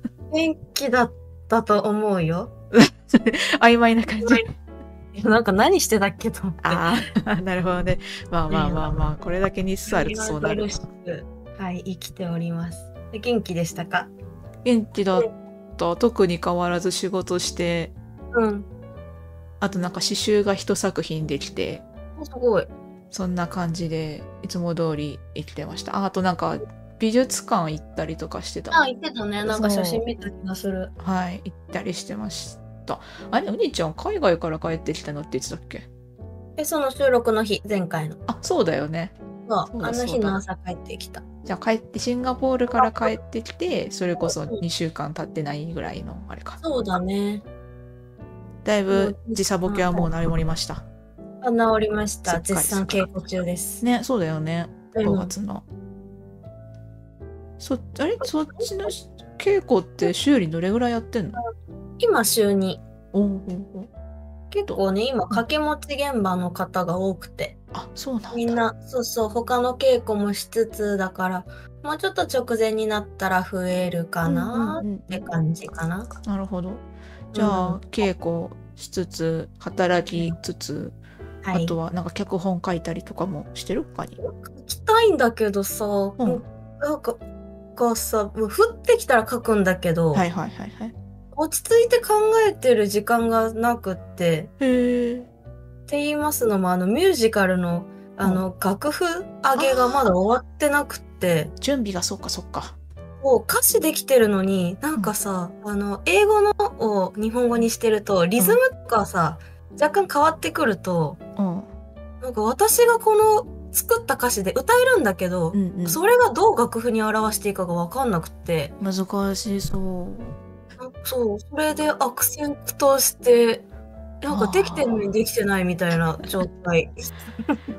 元気だったと思うよ。曖昧な感じ。いやなんか何してたっけと思って。ああ、 なるほどね。まあまあまあまあ、これだけ日数あるとそうなる楽。しくはい、生きております。元気でしたか元気だった。特に変わらず仕事して、うん。あとなんか刺繍が一作品できて、すごい。そんな感じで、いつも通り生きてました。ああとなんか、美術館行ったりとかしてた。あ、言ってたね。なんかそう写真見た気がする。はい、行ったりしてました。あれ、お兄ちゃん、海外から帰ってきたのって言ってたっけえ、その収録の日、前回の。あそうだよねそそうう、だあのそ日うだの朝帰ってきた。じゃあ帰ってシンガポールから帰ってきてそれこそ2週間経ってないぐらいのあれかそうだね。だいぶ時差ボケはもう治りましたあ治りましそた。っか絶賛稽古中です。ねそうだよねう5ん月の、そあれそっちの稽古って修理どれぐらいやってんの今週におうおうおう結構ね今掛け持ち現場の方が多くてあそうなんだみんなそうそう他の稽古もしつつだからもうちょっと直前になったら増えるかなうんうんうんって感じかな。なるほどじゃあ、うん稽古しつつ働きつつ、はい、あと書はなんか脚本書いたりとかもしてる他にきたいんだけどさ、んもうなんかがさもう降ってきたら書くんだけど、はいはいはいはい落ち着いて考えてる時間がなくって。へえって言いますのもあのミュージカルのあの、楽譜上げがまだ終わってなくって準備がそっかそっかもう歌詞できてるのになんかさ、あの英語のを日本語にしてるとリズムとかさ、若干変わってくるとうんなんか私がこの作った歌詞で歌えるんだけど、うんうん、それがどう楽譜に表していいかが分かんなくって難しそう。なんかそうそれでアクセントしてなんかできてるのにできてないみたいな状態。